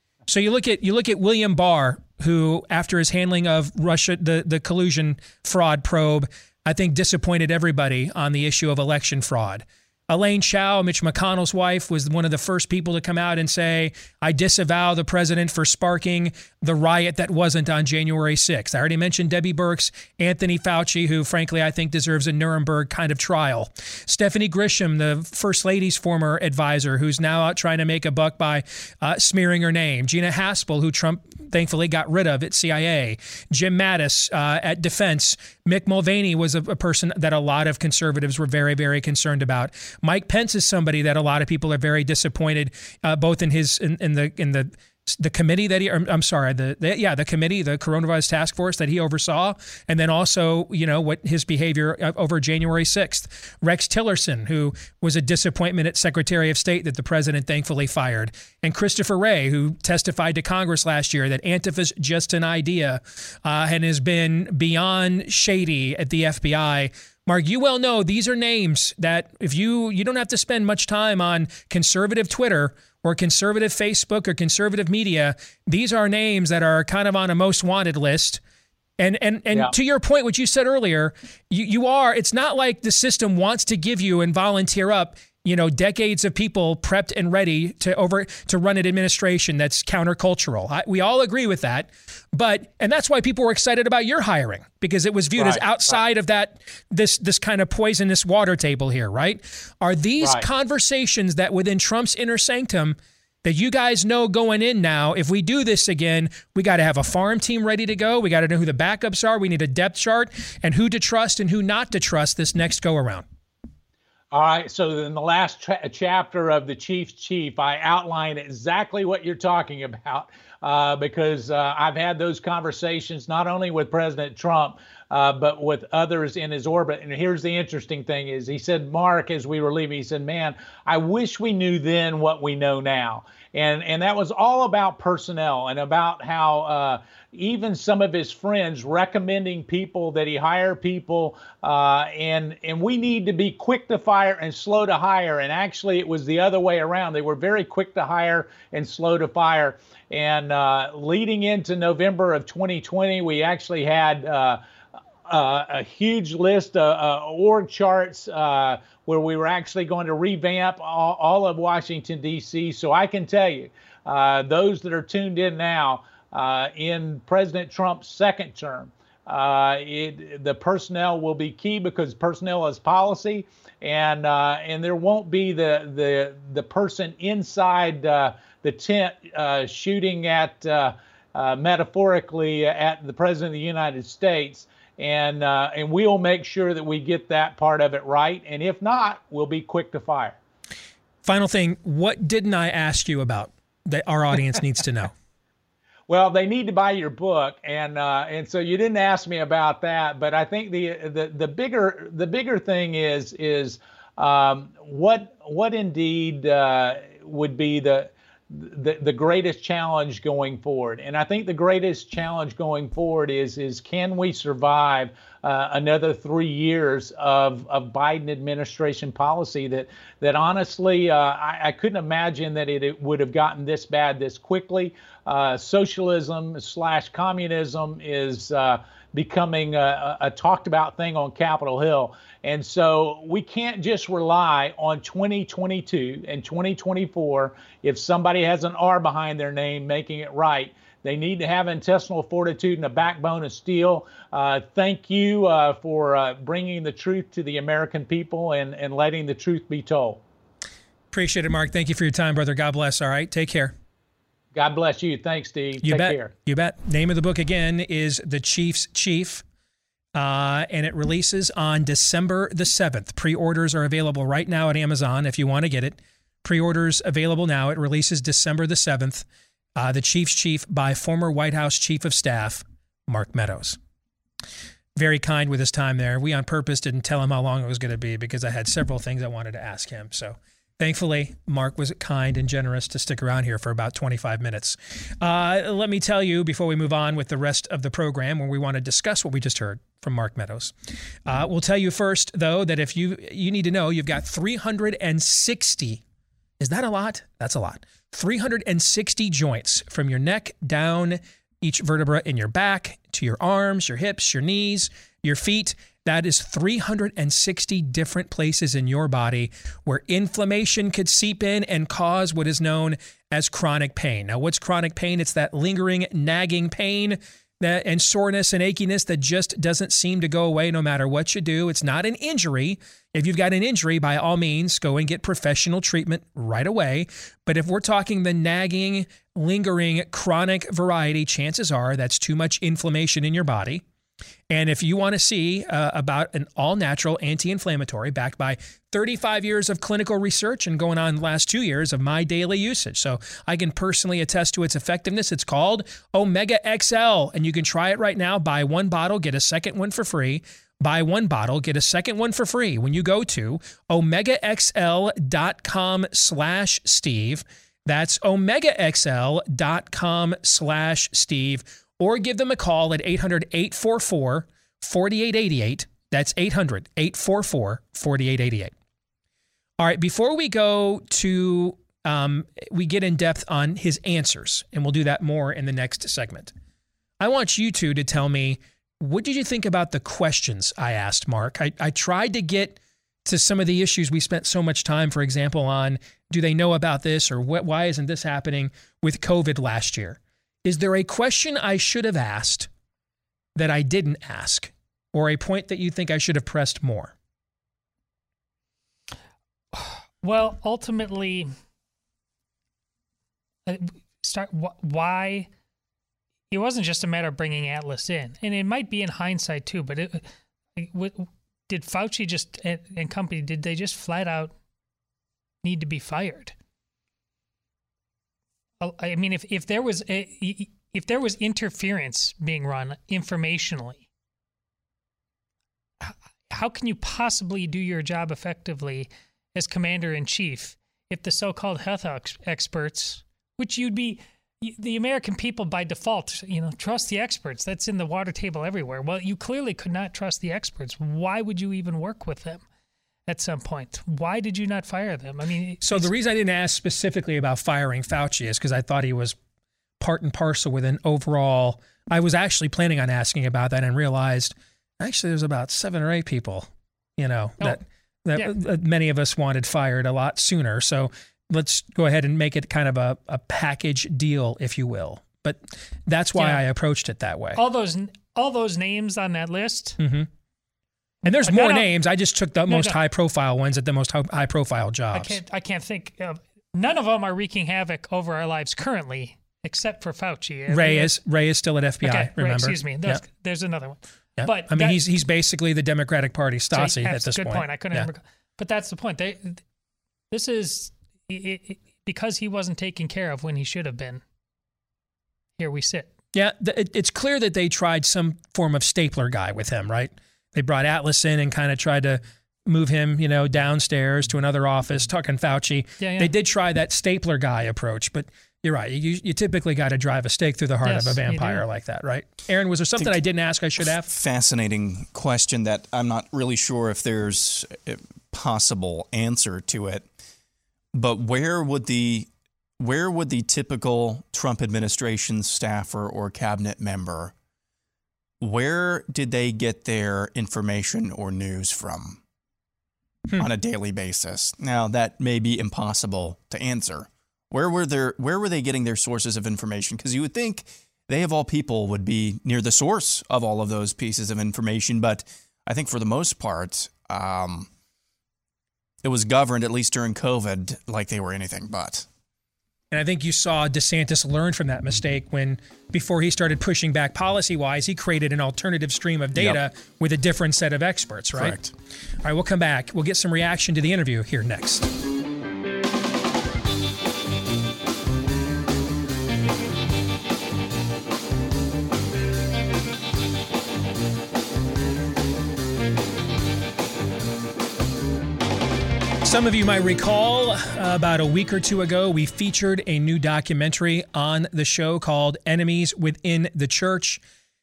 So you look at you look at William Barr, who after his handling of Russia the the collusion fraud probe, I think disappointed everybody on the issue of election fraud. Elaine Chao, Mitch McConnell's wife, was one of the first people to come out and say, I disavow the president for sparking the riot that wasn't on January 6th. I already mentioned Debbie Birx, Anthony Fauci, who frankly I think deserves a Nuremberg kind of trial. Stephanie Grisham, the First Lady's former advisor, who's now out trying to make a buck by uh, smearing her name. Gina Haspel, who Trump thankfully got rid of at CIA. Jim Mattis uh, at Defense. Mick Mulvaney was a, a person that a lot of conservatives were very, very concerned about. Mike Pence is somebody that a lot of people are very disappointed, uh, both in his in, in the in the the committee that he I'm, sorry the, the yeah the committee the coronavirus task force that he oversaw and then also you know what his behavior uh, over January 6th Rex Tillerson who was a disappointment at Secretary of State that the president thankfully fired. And Christopher Wray who testified to Congress last year that Antifa's just an idea uh, and has been beyond shady at the FBI Mark, you well know these are names that if you you don't have to spend much time on conservative Twitter or conservative Facebook or conservative media, these are names that are kind of on a most wanted list. And and and Yeah. to your point, what you said earlier, you, you are. It's not like the system wants to give you and volunteer up. You know, decades of people prepped and ready to over to run an administration that's countercultural. I, we all agree with that, but and that's why people were excited about your hiring because it was viewed as Right, outside of that this this kind of poisonous water table here, right? Are these Right. conversations that within Trump's inner sanctum that you guys know going in now, if we do this again, we got to have a farm team ready to go. We got to know who the backups are. We need a depth chart and who to trust and who not to trust this next go around. All right. So in the last tra- chapter of the Chief's Chief, I outline exactly what you're talking about uh, because uh, I've had those conversations not only with President Trump, uh, but with others in his orbit. And here's the interesting thing: is he said, Mark, as we were leaving, he said, "Man, I wish we knew then what we know now." And and that was all about personnel and about how. Uh, even some of his friends recommending people that he hire people uh, and and we need to be quick to fire and slow to hire and actually it was the other way around they were very quick to hire and slow to fire and uh, leading into november of 2020 we actually had uh, uh a huge list of uh, org charts uh, where we were actually going to revamp all, all of washington d.c so i can tell you those that are tuned in now uh, in President Trump's second term. Uh, it, the personnel will be key because personnel is policy, and uh, and there won't be the the the person inside uh, the tent uh, shooting at uh, metaphorically at the president of the United States. And uh, and we'll make sure that we get that part of it right. And if not, we'll be quick to fire. Final thing, what didn't I ask you about that our audience needs to know? Well, they need to buy your book, and uh, and so you didn't ask me about that, but I think the the the bigger the bigger thing is is um, what what indeed uh, would be the the, the greatest challenge going forward. And I think the greatest challenge going forward is is can we survive uh, another three years of, of Biden administration policy that that honestly uh, I, I, couldn't imagine that it, it, would have gotten this bad this quickly. Uh, socialism slash communism is uh, becoming a, a, talked about thing on Capitol Hill. And so we can't just rely on 2022 and 2024 if somebody has an R behind their name making it right. They need to have intestinal fortitude and a backbone of steel. Uh, thank you uh, for uh, bringing the truth to the American people and, and letting the truth be told. Appreciate it, Mark. Thank you for your time, brother. God bless. All right. Take care. God bless you. Thanks, Steve. You Take bet. care. You bet. Name of the book again is The Chief's Chief. Uh, and it releases on December the 7th. Pre orders are available right now at Amazon if you want to get it. Pre orders available now. It releases December the 7th. Uh, the Chief's Chief by former White House Chief of Staff, Mark Meadows. Very kind with his time there. We on purpose didn't tell him how long it was going to be because I had several things I wanted to ask him. So Thankfully, Mark was kind and generous to stick around here for about 25 minutes. Uh, let me tell you before we move on with the rest of the program, where we want to discuss what we just heard from Mark Meadows. Uh, we'll tell you first, though, that if you you need to know, you've got 360. Is that a lot? That's a lot. 360 joints from your neck down each vertebra in your back to your arms, your hips, your knees, your feet. That is 360 different places in your body where inflammation could seep in and cause what is known as chronic pain. Now, what's chronic pain? It's that lingering, nagging pain that, and soreness and achiness that just doesn't seem to go away no matter what you do. It's not an injury. If you've got an injury, by all means, go and get professional treatment right away. But if we're talking the nagging, lingering, chronic variety, chances are that's too much inflammation in your body. And if you want to see uh, about an all natural anti inflammatory backed by 35 years of clinical research and going on the last two years of my daily usage, so I can personally attest to its effectiveness. It's called Omega XL, and you can try it right now. Buy one bottle, get a second one for free. Buy one bottle, get a second one for free when you go to omegaxl.com slash Steve. That's omegaxl.com slash Steve or give them a call at 800 844 4888. That's 800 844 4888. All right, before we go to, um, we get in depth on his answers, and we'll do that more in the next segment. I want you two to tell me what did you think about the questions I asked, Mark? I, I tried to get to some of the issues we spent so much time, for example, on do they know about this or what, why isn't this happening with COVID last year? Is there a question I should have asked that I didn't ask, or a point that you think I should have pressed more? Well, ultimately, uh, start why it wasn't just a matter of bringing Atlas in, and it might be in hindsight too. But it, did Fauci just and company did they just flat out need to be fired? I mean, if if there was a, if there was interference being run informationally, how can you possibly do your job effectively as commander in chief if the so-called health ex- experts, which you'd be the American people by default, you know, trust the experts. That's in the water table everywhere. Well, you clearly could not trust the experts. Why would you even work with them at some point? Why did you not fire them? I mean, so the reason I didn't ask specifically about firing Fauci is because I thought he was part and parcel with an overall. I was actually planning on asking about that and realized actually there's about seven or eight people, you know, oh, that that yeah. many of us wanted fired a lot sooner. So let's go ahead and make it kind of a, a package deal, if you will. But that's why yeah. I approached it that way. All those all those names on that list. Mm-hmm. And there's more names. I just took the no, most no. high profile ones at the most high profile jobs. I can't. I can't think. Of, none of them are wreaking havoc over our lives currently, except for Fauci. Wray is Wray is still at FBI. Okay, remember? Wray, excuse me. There's, there's another one. But I mean, that, he's he's basically the Democratic Party Stasi at this good point. point. I couldn't. Remember, but that's the point. They, this is it, it, because he wasn't taken care of when he should have been. Here we sit. Yeah, th- it's clear that they tried some form of stapler guy with him, right? They brought Atlas in and kind of tried to move him, you know, downstairs to another office, talking Fauci. Yeah, yeah. They did try that stapler guy approach, but you're right. You, you typically got to drive a stake through the heart yes, of a vampire like that, right? Aaron, was there something I didn't ask I should have? Fascinating question that I'm not really sure if there's a possible answer to it. But where would the where would the typical Trump administration staffer or cabinet member where did they get their information or news from hmm. on a daily basis? Now that may be impossible to answer. Where were their where were they getting their sources of information? Because you would think they of all people would be near the source of all of those pieces of information, but I think for the most part, um, it was governed, at least during COVID, like they were anything but. And I think you saw DeSantis learn from that mistake when, before he started pushing back policy wise, he created an alternative stream of data yep. with a different set of experts, right? Correct. All right, we'll come back. We'll get some reaction to the interview here next. Some of you might recall uh, about a week or two ago, we featured a new documentary on the show called Enemies Within the Church.